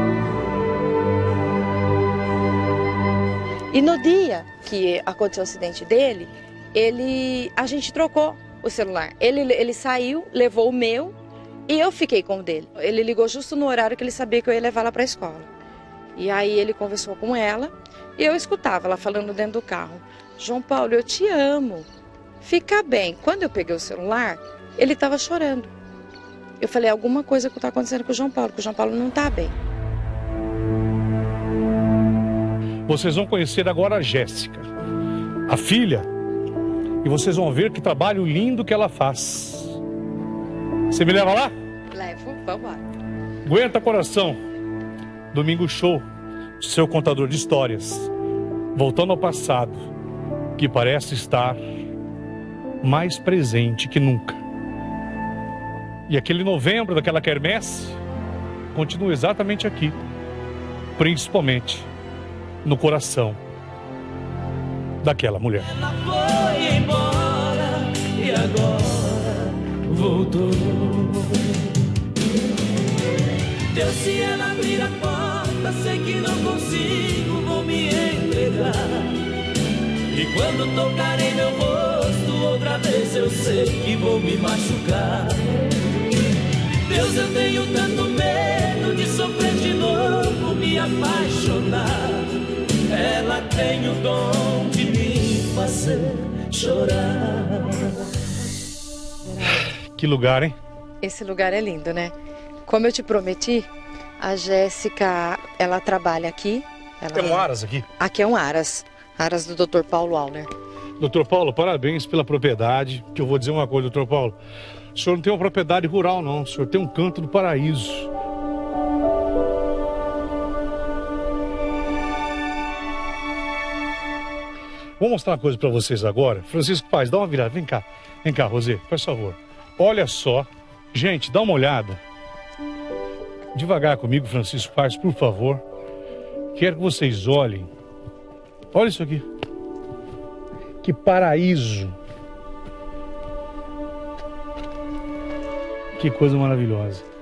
E no dia que aconteceu o acidente dele, ele, a gente trocou o celular. Ele, ele saiu, levou o meu e eu fiquei com o dele. Ele ligou justo no horário que ele sabia que eu ia levar ela para a escola. E aí ele conversou com ela e eu escutava ela falando dentro do carro: João Paulo, eu te amo. Fica bem. Quando eu peguei o celular, ele estava chorando. Eu falei: alguma coisa que está acontecendo com o João Paulo, que o João Paulo não está bem. Vocês vão conhecer agora a Jéssica, a filha, e vocês vão ver que trabalho lindo que ela faz. Você me leva lá? Levo, vamos lá. Aguenta coração. Domingo show. seu contador de histórias, voltando ao passado, que parece estar mais presente que nunca. E aquele novembro daquela quermesse continua exatamente aqui, principalmente no coração daquela mulher. Foi embora e agora voltou. Deus, se ela abrir a porta, sei que não consigo, vou me entregar. E quando tocar em meu rosto outra vez, eu sei que vou me machucar. Deus, eu tenho tanto medo de sofrer de novo, me apaixonar. Ela tem o dom de me fazer chorar. Que lugar, hein? Esse lugar é lindo, né? Como eu te prometi, a Jéssica, ela trabalha aqui. Ela... Tem um Aras aqui. Aqui é um Aras. Aras do Dr. Paulo Auler. Doutor Paulo, parabéns pela propriedade. Que eu vou dizer uma coisa, doutor Paulo. O senhor não tem uma propriedade rural, não. O senhor tem um canto do paraíso. Vou mostrar uma coisa para vocês agora. Francisco Paz, dá uma virada. Vem cá. Vem cá, Rosê, por favor. Olha só. Gente, dá uma olhada. Devagar comigo, Francisco Paz, por favor. Quero que vocês olhem. Olha isso aqui. Que paraíso. Que coisa maravilhosa.